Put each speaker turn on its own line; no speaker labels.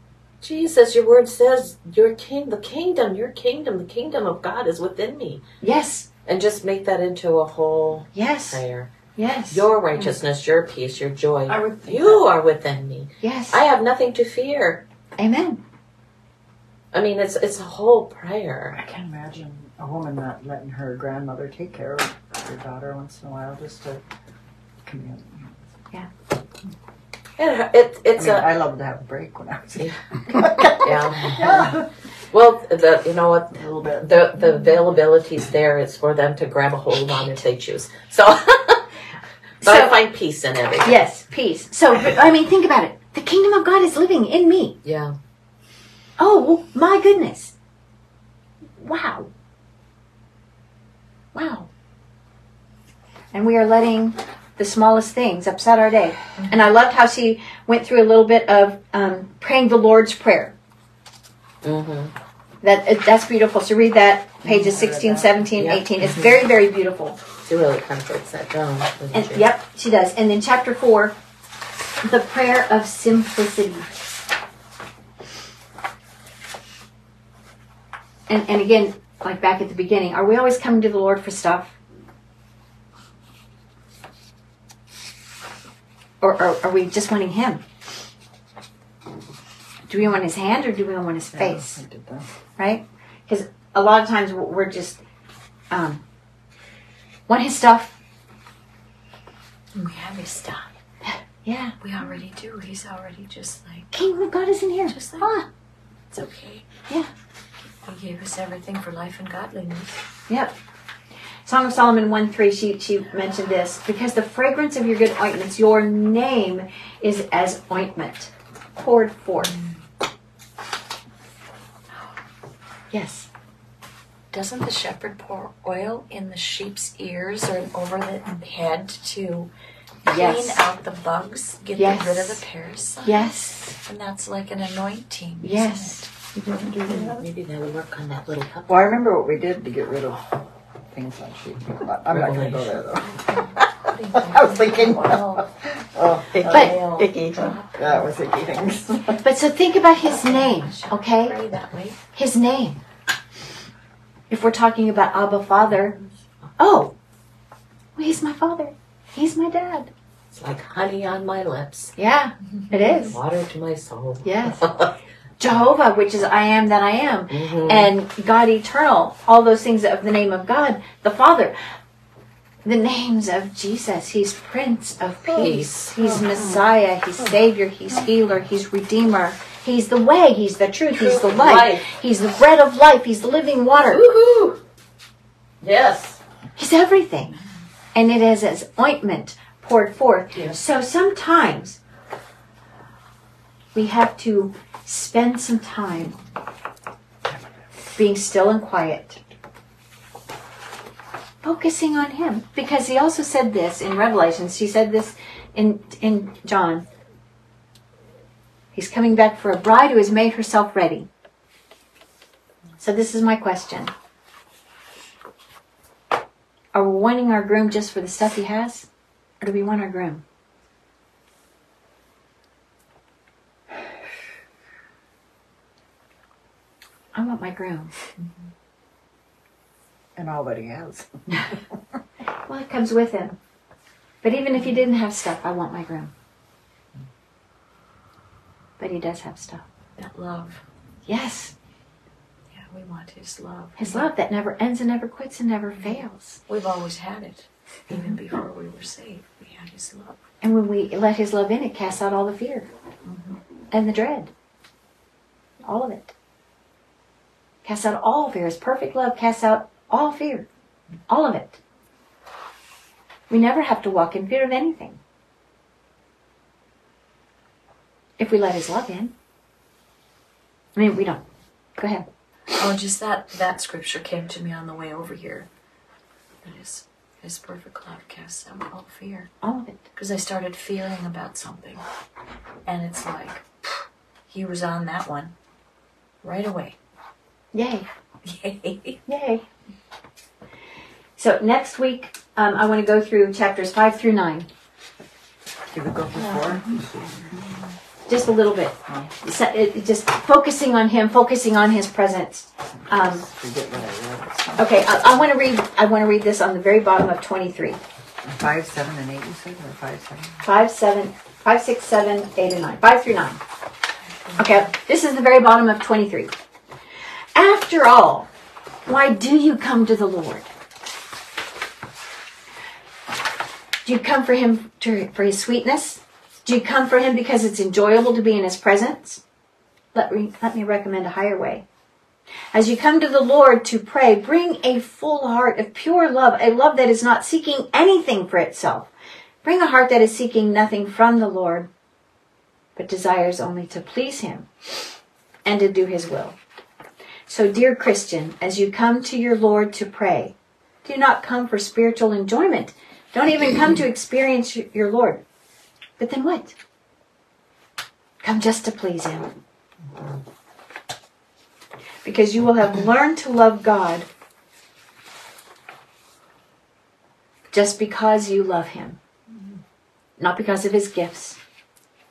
Jesus, your word says your king the kingdom, your kingdom, the kingdom of God is within me.
Yes,
And just make that into a whole
yes,
prayer.
yes,
Your righteousness, your peace, your joy.
I would think
You are within me.
yes.
I have nothing to fear.
Amen.
I mean it's it's a whole prayer.
I can imagine a woman not letting her grandmother take care of her daughter once in a while just to commune.
It, it
I
it's
mean,
a
I loved to have a break when I was
Yeah.
yeah.
yeah. Well, the you know what
a little bit.
the the availability is there. It's for them to grab a hold on if they choose. So, but I
So-
find peace in everything.
Yes, peace. So, I mean, think about it. The kingdom of God is living in me.
Yeah.
Oh my goodness! Wow. Wow. And we are letting the smallest things upset our day. And I loved how she went through a little bit of um, praying the Lord's Prayer.
Mm-hmm.
That uh, that's beautiful. So read that pages 16, 17,
Yeah.
18. It's very very beautiful.
She really kind of breaks that down.
And
she?
yep, she does. And then chapter 4, the prayer of simplicity. And and again, like back at the beginning, are we always coming to the Lord for stuff? Or, or are we just wanting him? Do we want his hand or do we want his face?
I did that.
right? Because a lot of times we're we're just um, want his stuff.
We have his stuff.
Yeah,
We already do. He's already just like,
kingdom of God is in here.
Just like-
ah,
it's okay.
Yeah.
He gave us everything for life and godliness.
yep. Song of Solomon one three. She she mentioned this because the fragrance of your good ointments, your name is as ointment poured forth. Yes.
Doesn't the shepherd pour oil in the sheep's ears or over the head to clean out the bugs, get
Yes.
rid of the parasites?
Yes.
And that's like an anointing. isn't
Yes.
You didn't do that.
Maybe that'll work on that little puppy.
Well, I remember what we did to get rid of things on sheep. I'm not going to go there though.
it?
I was thinking.
Oil.
Oh,
Icky.
But-
icky.
that was icky things.
But so think about his name, okay?
Pray that way.
his name. If we're talking about Abba Father, oh, well, he's my father. He's my dad.
It's like honey on my lips,
Yeah, it is.
water to my soul.
Yes. Jehovah, which is I am that I am.
Mhm.
And God eternal, all those things of the name of God, the Father. The names of Jesus. He's Prince of Peace. He's Messiah. He's Savior. He's Healer. He's Redeemer. He's the way. He's the truth. He's the life.
life.
He's the bread of life. He's the living water.
Woohoo! Yes.
He's everything. And it is as ointment poured forth.
Yes.
So sometimes we have to spend some time being still and quiet. Focusing on him. Because he also said this in Revelations. He said this in in John. He's coming back for a bride who has made herself ready. So this is my question. Are we wanting our groom just for the stuff he has? Or do we want our groom? I want my groom. Mm-hmm.
and all that he has.
Well, it comes with him. But even if he didn't have stuff, I want my groom. But he does have stuff.
That love.
Yes,
Yeah, we want his love.
his love that never ends and never quits and never fails.
We've always had it. Even before we were saved, we had his love.
And when we let his love in, it casts out all the fear mm-hmm. and the dread. All of it. Casts out all fear. His perfect love casts out all fear. All of it. We never have to walk in fear of anything. If we let his love in. I mean, we don't. Go ahead.
Oh, just that that scripture came to me on the way over here. That is, his perfect love casts out all fear.
All of it.
Because I started fearing about something, and it's like he was on that one right away.
Yay.
Yay!
Yay. So next week um, I want to go through chapters 5 through 9.
Did we go before?
Just a little bit. So, it, it just focusing on Him, focusing on His presence. Um,
Forget what I read.
okay, I, I want to read. I want to read this on the very bottom of 23.
Five, seven, and eight. You said, or five, seven?
Five, seven, five, six, seven, eight, and nine. Five through nine. Okay, this is the very bottom of 23. After all, why do you come to the Lord? Do you come for him to, for his sweetness? Do you come for him because it's enjoyable to be in his presence? Let me, let me recommend a higher way. As you come to the Lord to pray, bring a full heart of pure love, a love that is not seeking anything for itself. Bring a heart that is seeking nothing from the Lord, but desires only to please Him and to do His will. So, dear Christian, as you come to your Lord to pray, do not come for spiritual enjoyment. Don't even come to experience your Lord. But then what? Come just to please Him. Because you will have learned to love God just because you love Him not because of his gifts